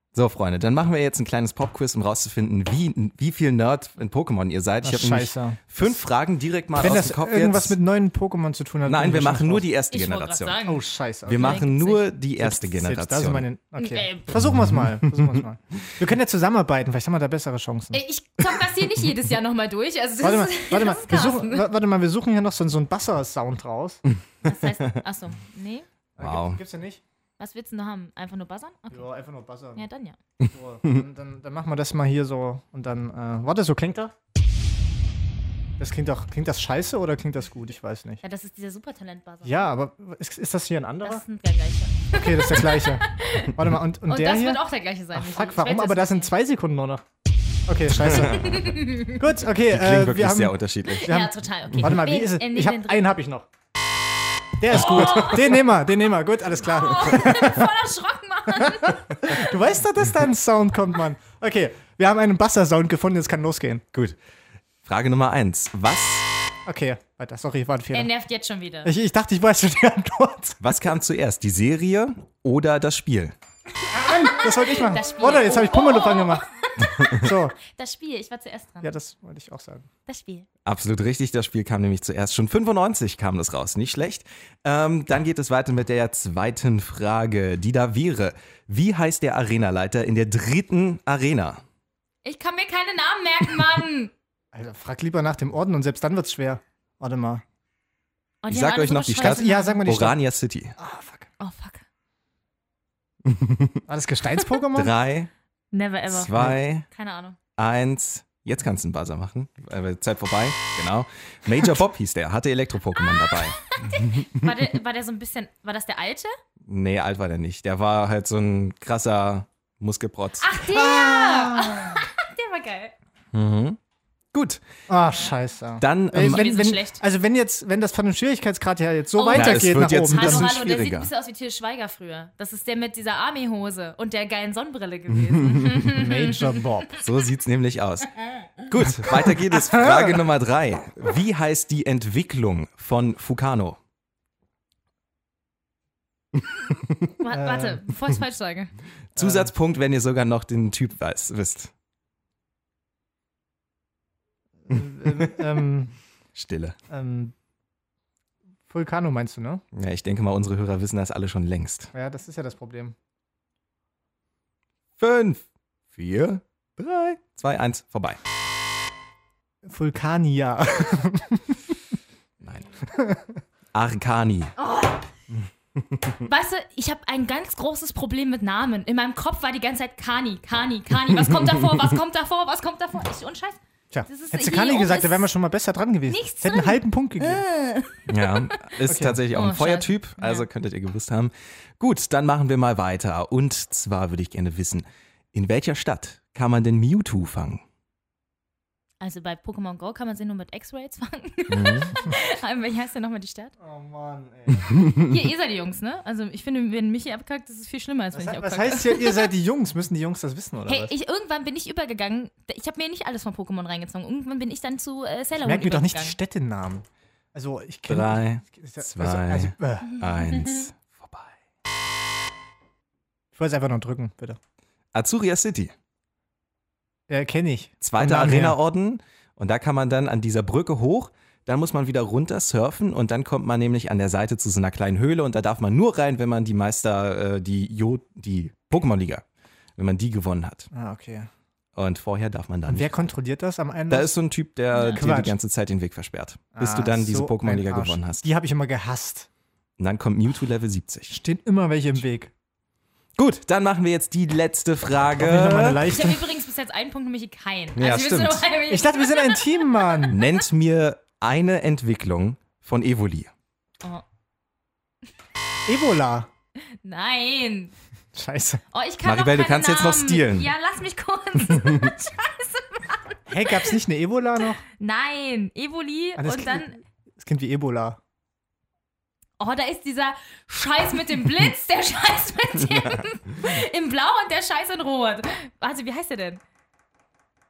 So, Freunde, dann machen wir jetzt ein kleines Pop-Quiz, um rauszufinden, wie, wie viel Nerd in Pokémon ihr seid. Ach, ich habe scheiße. nämlich fünf Fragen direkt mal Wenn aus das dem Kopf irgendwas jetzt. mit neuen Pokémon zu tun hat. Nein, bin wir ich machen schon nur raus. die erste Ich wollte gerade Generation. sagen. Oh, scheiße. Wir okay. machen gibt's nur die erste Selbst Das ist Generation. meine, okay. Ey. Versuchen wir es mal. Versuchen wir's mal. Wir können ja zusammenarbeiten, vielleicht haben wir da bessere Chancen. Ey, Äh, Ich zock das hier nicht jedes Jahr nochmal durch. Also, das Warte mal, ist, warte mal, das ist wir Chaos. suchen, wa- warte mal, wir suchen hier noch so, so einen Basser-Sound raus. Äh, Das heißt, achso, nee. Hm. Wow. Gibt's ja nicht? Was willst du noch haben? Einfach nur buzzern? Okay. Ja, einfach nur Basser. Ja, dann ja. So, dann, dann, dann machen wir das mal hier so und dann. Äh, warte, so klingt das? Das klingt doch. Klingt das scheiße oder klingt das gut? Ich weiß nicht. Ja, das ist dieser Supertalent-Buzzer. Ja, aber ist, ist das hier ein anderer? Das sind der gleiche. Okay, das ist der gleiche. Warte mal, und, und, Und der das hier? wird auch der gleiche sein. Ach, Michi. fuck, Ich warum? weiß Aber es das sind nicht. zwei Sekunden nur noch. Okay, scheiße. Gut, okay. Die äh, klingen wirklich wir haben, sehr unterschiedlich. wir haben, Ja, total, okay. Warte mal, wie Wen- ist es? äh, nee, Ich den Oh. hab, dritten. einen habe ich noch. Der ist gut. Den nehmen wir, den nehmen wir. Gut, alles klar. Voll erschrocken, Oh, Mann. Du weißt doch, dass da ein Sound kommt, Mann. Okay, wir haben einen Basser-Sound gefunden, jetzt kann losgehen. Gut. Frage Nummer eins. Was, Okay, weiter. Sorry, war ein Er Fehler. nervt jetzt schon wieder. Ich, ich dachte, ich weiß schon die Antwort. was kam zuerst? Die Serie oder das Spiel? Nein, das wollte ich machen. Das Spiel. Oder jetzt habe ich Pummelup angemacht. So, Das Spiel, ich war zuerst dran. ja, das wollte ich auch sagen. Das Spiel. Absolut richtig, das Spiel kam nämlich zuerst. Schon 95 kam das raus, nicht schlecht. Ähm, dann geht es weiter mit der zweiten Frage, die da wäre. Wie heißt der Arenaleiter in der dritten Arena? Ich kann mir keine Namen merken, Mann. Alter, frag lieber nach dem Orden und selbst dann wird's schwer. Warte mal. Oh, Ich haben sag alle euch noch die bescheuerte Stadt. Ja, sag mal die Stadt. Orania City. Ah, fuck. Namen. Oh, fuck. War das Gesteins-Pokémon? Drei, Never ever. zwei, Keine Ahnung. eins. Jetzt kannst du einen Buzzer machen. Äh, Zeit vorbei, genau. Major Bob hieß der, hatte Elektro-Pokémon dabei. War der, war der so ein bisschen, war das der alte? Nee, alt war der nicht. Der war halt so ein krasser Muskelprotz. Ach, der! der war geil. Gut, Ah, scheiße. dann Ey, ähm, wir wenn, sind wenn, schlecht. also wenn jetzt, wenn das von dem Schwierigkeitsgrad her jetzt so Oh. Ja, weitergeht es wird nach jetzt oben, ein Hallo, dann, hallo, der sieht schwieriger. ein bisschen aus wie Til Schweiger früher. Das ist der mit dieser Army-Hose und der geilen Sonnenbrille gewesen. Major Bob. so sieht's nämlich aus. Gut, weiter geht es. Frage Nummer drei. Wie heißt die Entwicklung von Fukano? Wa warte, bevor ich falsch sage. Zusatzpunkt, wenn ihr sogar noch den Typ weiß, wisst. ähm, ähm, Stille. ähm, Vulcano meinst du, ne? Ja, ich denke mal, unsere Hörer wissen das alle schon längst. Ja, das ist ja das Problem. Fünf, vier, drei, zwei, eins, vorbei. Vulkania. Nein. Arkani. Weißt du, ich habe ein ganz großes Problem mit Namen. In meinem Kopf war die ganze Zeit Kani, Kani, Kani. Was kommt davor? Was kommt davor? Was kommt davor? Ich, und Scheiß. Tja, Das ist hättest du hier Kani oben gesagt, da ist wären wir schon mal besser dran gewesen. nichts Hätten einen drin. halben Punkt gegeben. Ja, ist tatsächlich auch ein Oh, Feuertyp, scheiße. also Ja. könntet ihr gewusst haben. Gut, dann machen wir mal weiter. Und zwar würde ich gerne wissen, in welcher Stadt kann man den Mewtwo fangen? Also bei Pokémon Go kann man sie nur mit X-Rays fangen. Mhm. Ähm, Wie heißt denn nochmal die Stadt? Oh Mann, ey. Hier, ihr seid die Jungs, ne? Also ich finde, wenn Michi abkackt, ist es viel schlimmer, als wenn Was, ich he- was abkacke. heißt hier, ihr seid die Jungs? Müssen die Jungs das wissen, oder Hey, was? ich, irgendwann bin ich übergegangen. Ich habe mir nicht alles von Pokémon reingezogen. Irgendwann bin ich dann zu äh, Sailor Moon Merk mir doch nicht die übergegangen. Städtenamen. Also, ich kenne. Drei, also, zwei. Also, äh, Mhm. eins, vorbei. ich wollte es einfach noch drücken, bitte. Azuria City, Äh, kenne ich. zweiter Vom Namen her. Arena-Orden. Und da kann man dann an dieser Brücke hoch, dann muss man wieder runter surfen und dann kommt man nämlich an der Seite zu so einer kleinen Höhle und da darf man nur rein, wenn man die Meister, äh, die, Jo- die Pokémon-Liga, wenn man die gewonnen hat. Ah, okay. Und vorher darf man da Und nicht. wer kontrolliert das am Ende? Ah, Da ist so ein Typ, der dir die Quatsch. ganze Zeit den Weg versperrt, bis du dann diese Pokémon-Liga gewonnen hast. Die habe ich immer gehasst. Und dann kommt Mewtwo Level 70. Stehen immer welche im Weg. Gut, dann machen wir jetzt die letzte Ich, noch mal eine Frage. Ich leichte. habe übrigens bis jetzt einen Punkt, nämlich keinen. Also, Ja, wir wissen stimmt. nur, ich dachte, wir sind ein Team, Mann. Nennt mir eine Entwicklung von Evoli. oh, Ebola. nein. Scheiße. Oh, ich kann Maribel, noch du keinen kannst jetzt noch Namen. stehlen. Ja, lass mich kurz. Hey, gab's nicht eine Ebola noch? nein, Evoli Ah, Alles und klar. dann Das klingt wie Ebola. Oh, da ist dieser Scheiß mit dem Blitz, der Scheiß mit dem im Blau und der Scheiß in Rot. Warte, wie heißt der denn?